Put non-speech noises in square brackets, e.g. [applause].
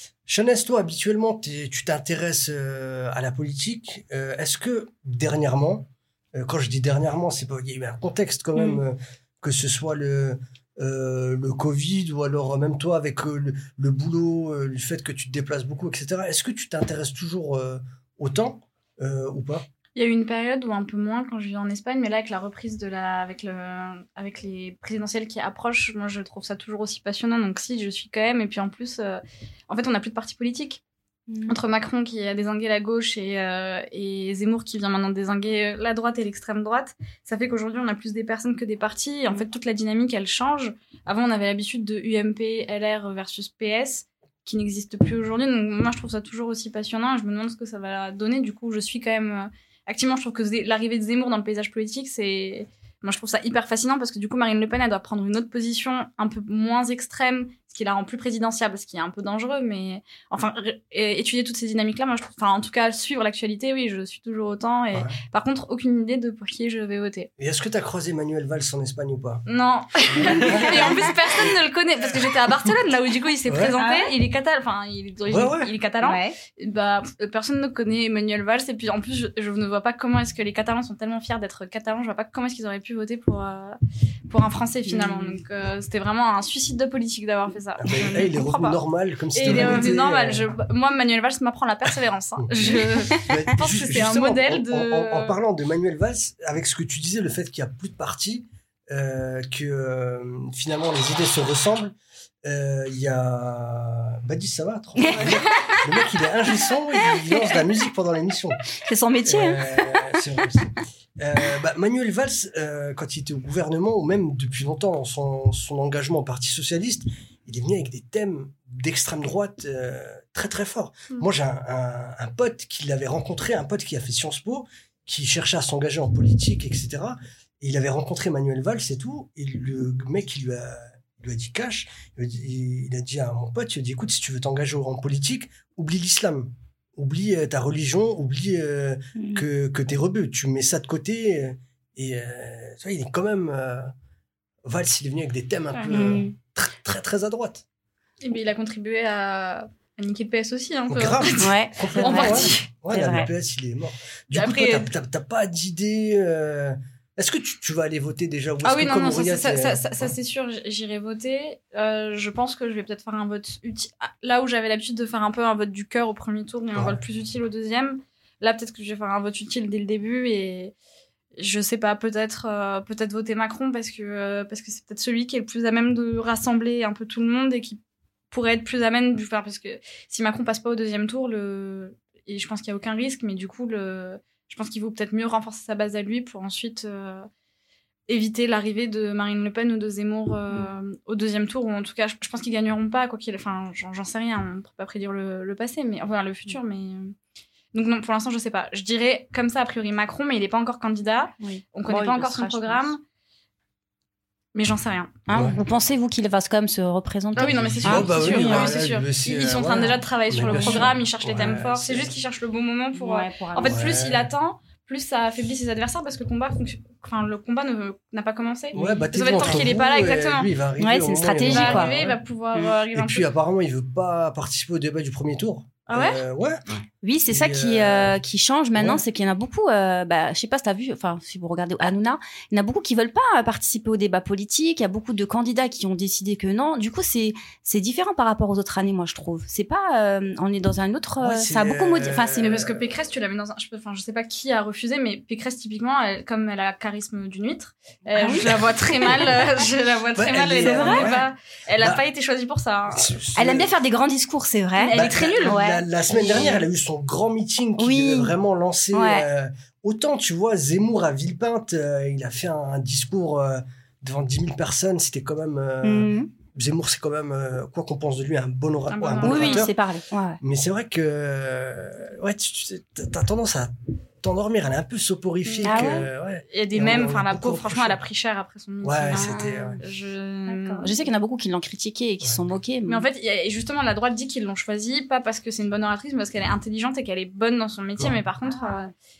Chanès, toi, habituellement, t'es- tu t'intéresses euh, à la politique. Euh, Est-ce que dernièrement, euh, quand je dis dernièrement, c'est pas, il y a eu un contexte quand même, Mm. euh, que ce soit le euh, le Covid ou alors euh, même toi avec euh, le, le boulot, euh, le fait que tu te déplaces beaucoup, etc. Est-ce que tu t'intéresses toujours euh, autant euh, ou pas Il y a eu une période où un peu moins quand je vivais en Espagne, mais là avec la reprise de la, avec le, avec les présidentielles qui approchent, moi je trouve ça toujours aussi passionnant. Donc si, je suis quand même. Et puis en plus, euh, en fait, on n'a plus de parti politique. Entre Macron qui a désingué la gauche et, euh, et Zemmour qui vient maintenant désinguer la droite et l'extrême droite, ça fait qu'aujourd'hui on a plus des personnes que des partis. Et en fait, toute la dynamique elle change. Avant, on avait l'habitude de UMP, LR versus PS qui n'existe plus aujourd'hui. Donc moi, je trouve ça toujours aussi passionnant. et Je me demande ce que ça va donner. Du coup, je suis quand même euh, activement. Je trouve que Zé- l'arrivée de Zemmour dans le paysage politique, c'est moi, je trouve ça hyper fascinant parce que du coup, Marine Le Pen, elle doit prendre une autre position un peu moins extrême, ce qui la rend plus présidentiable, ce qui est un peu dangereux. Mais enfin, ré- é- étudier toutes ces dynamiques-là, moi, je trouve. Enfin, en tout cas, suivre l'actualité, oui, je suis toujours autant. Et Ouais. par contre, aucune idée de pour qui je vais voter. Et est-ce que t'as croisé Manuel Valls en Espagne ou [laughs] pas Ah Non. Et en plus, personne ne le connaît parce que j'étais à Barcelone, là où du coup, il s'est Ouais. présenté. Ah Il est catalan. Enfin, il est d'origine- Ouais, ouais. il est catalan [laughs] Ouais. bah, euh, personne ne connaît Emmanuel Valls. Et puis en plus, je, je ne vois pas comment est-ce que les Catalans sont tellement fiers d'être Catalans. Je vois pas comment est-ce qu'ils auraient pu voter pour, euh, pour un Français finalement. Mm. Donc euh, c'était vraiment un suicide de politique d'avoir fait ça. Ah, Je ben, ne eh, Il est comprends revenu pas. normal comme si Et il est t'avais revenu été, normal. euh, Je- moi, Manuel Valls m'apprend la [laughs] persévérance. hein. [laughs] Je... Je pense que c'est un modèle de- En, en- en parlant de Manuel Valls, avec ce que tu disais, le fait qu'il n'y a plus de parti, euh, que euh, finalement les idées se ressemblent, euh, il y a. Bah, dis ça va, [laughs] tranquille. Le mec, il est ingé son, il lance de la musique pendant l'émission. C'est son métier. hein. Euh, c'est vrai aussi. Euh, bah, Manuel Valls, euh, quand il était au gouvernement, ou même depuis longtemps, son, son engagement au Parti Socialiste, il est venu avec des thèmes d'extrême droite euh, très très forts. Mm. Moi, j'ai un, un- un pote qui l'avait rencontré, un pote qui a fait Sciences Po, qui cherchait à s'engager en politique, etc. Et il avait rencontré Manuel Valls et tout, et le mec, il lui a il lui a dit cash. Il, lui a dit- il a dit à mon pote, il a dit écoute, si tu veux t'engager au rang politique, oublie l'islam. Oublie euh, ta religion, oublie euh, Mhm. Mm. que, que t'es rebeu. Tu mets ça de côté. euh, Et euh, tu vois, il est quand même. euh, Valls, il est venu avec des thèmes un peu Mm. euh, [laughs] Mhm. très, très, très à droite. Et bien, il a contribué à, à niquer le PS aussi, un peu. Grave. [laughs] Ouais, c'est En vrai. partie. Ouais, C'est la vrai. PS, il est mort. Du Et coup, après- toi, t'as- t'as- t'as pas d'idée. euh, Est-ce que tu, tu vas aller voter déjà ou Ah est-ce oui, que non, comme non, ça, Aurillac, ça, euh, ça, ça, ça, c'est sûr, j- j'irai voter. Euh, je pense que je vais peut-être faire un vote utile. Ah, Là où j'avais l'habitude de faire un peu un vote du cœur au premier tour, mais un Ouais. vote plus utile au deuxième, là peut-être que je vais faire un vote utile dès le début et je sais pas, peut-être euh, peut-être voter Macron parce que euh, parce que c'est peut-être celui qui est le plus à même de rassembler un peu tout le monde et qui pourrait être plus à même du faire parce que si Macron passe pas au deuxième tour, le et je pense qu'il y a aucun risque, mais du coup le je pense qu'il vaut peut-être mieux renforcer sa base à lui pour ensuite euh, éviter l'arrivée de Marine Le Pen ou de Zemmour euh, au deuxième tour, ou en tout cas, je, je pense qu'ils gagneront pas, quoi qu'il. Enfin, j'en j'en sais rien, on ne peut pas prédire le, le passé, mais enfin le futur, mais. euh, Donc non, pour l'instant, je sais pas. Je dirais comme ça, a priori, Macron, mais il n'est pas encore candidat, Oui. on connaît Bon, pas il le encore son sera, je programme, pense. mais j'en sais rien. Hein, Ouais. Vous pensez, vous, qu'il va quand même se représenter Ah oui, non, mais c'est sûr, Ah, Oh, bah c'est sûr, oui, ah oui, ouais, c'est là, sûr. mais c'est, Ils, ils sont en euh, train voilà. déjà de travailler Mais sur le bien sûr. programme, ils cherchent les thèmes Ouais, forts, c'est- c'est juste qu'ils cherchent le bon moment pour... euh, Ouais, pour En fait, avancer. plus Ouais. il attend, plus ça affaiblit ses adversaires parce que le combat, fonction- enfin, le combat ne- n'a pas commencé. Ouais, bah, Ça va être tant qu'il est pas là, exactement. Ouais, c'est une Il stratégie, va quoi. arriver, il va pouvoir Mm. euh, arriver Et un puis, peu. apparemment, il veut pas participer au débat du premier tour. Ah ouais Euh, Ouais. Oui, c'est ça Et, qui, euh, euh, qui change maintenant, ouais. c'est qu'il y en a beaucoup, euh, bah, je sais pas si t'as vu, enfin, si vous regardez Hanouna, il y en a beaucoup qui veulent pas euh, participer au débat politique, il y a beaucoup de candidats qui ont décidé que non. Du coup, c'est, c'est différent par rapport aux autres années, moi, je trouve. C'est pas, euh, on est dans un autre, euh, Ouais, c'est, ça a beaucoup modifié, enfin, euh, c'est, Mais parce que Pécresse, tu la mets dans un. Je, peux- enfin, je sais pas qui a refusé, mais Pécresse, typiquement, elle- comme elle a le charisme d'une huître, euh, Ah oui. je la vois très mal. euh, [laughs] je la vois Ouais, très mal. elle les est- deux C'est vrai débats. Elle a Bah, pas été choisie pour ça. hein. elle aime bien faire des grands discours, c'est vrai. Elle est très nulle. Ouais. Bah, La, la semaine dernière, elle a eu son grand meeting qui Oui. devait vraiment lancer. Ouais. euh, autant, tu vois, Zemmour à Villepinte, euh, il a fait un, un discours euh, devant 10 000 personnes. C'était quand même. euh, Mhm. Zemmour, c'est quand même, euh, quoi qu'on pense de lui, un bon, ora- Un bon un bon Oui, oui, orateur. c'est parlé. Ouais, ouais. Mais c'est vrai que euh, ouais, tu, tu- t'as tendance à t'endormir. Elle est un peu soporifique. Ah ouais Mm. euh, ouais. Il y a des Et on- mêmes. on Enfin, l'a la beaucoup pauvre, franchement, elle a reproché. pris cher après son meeting. Ah. Ouais, hein. c'était. ouais. Je... Je sais qu'il y en a beaucoup qui l'ont critiqué et qui se sont moqués. Mm. Mais en fait, il y a- justement, la droite dit qu'ils l'ont choisie, pas parce que c'est une bonne oratrice, mais parce qu'elle est intelligente et qu'elle est bonne dans son métier. Ouais. Mais par contre, Ah. euh,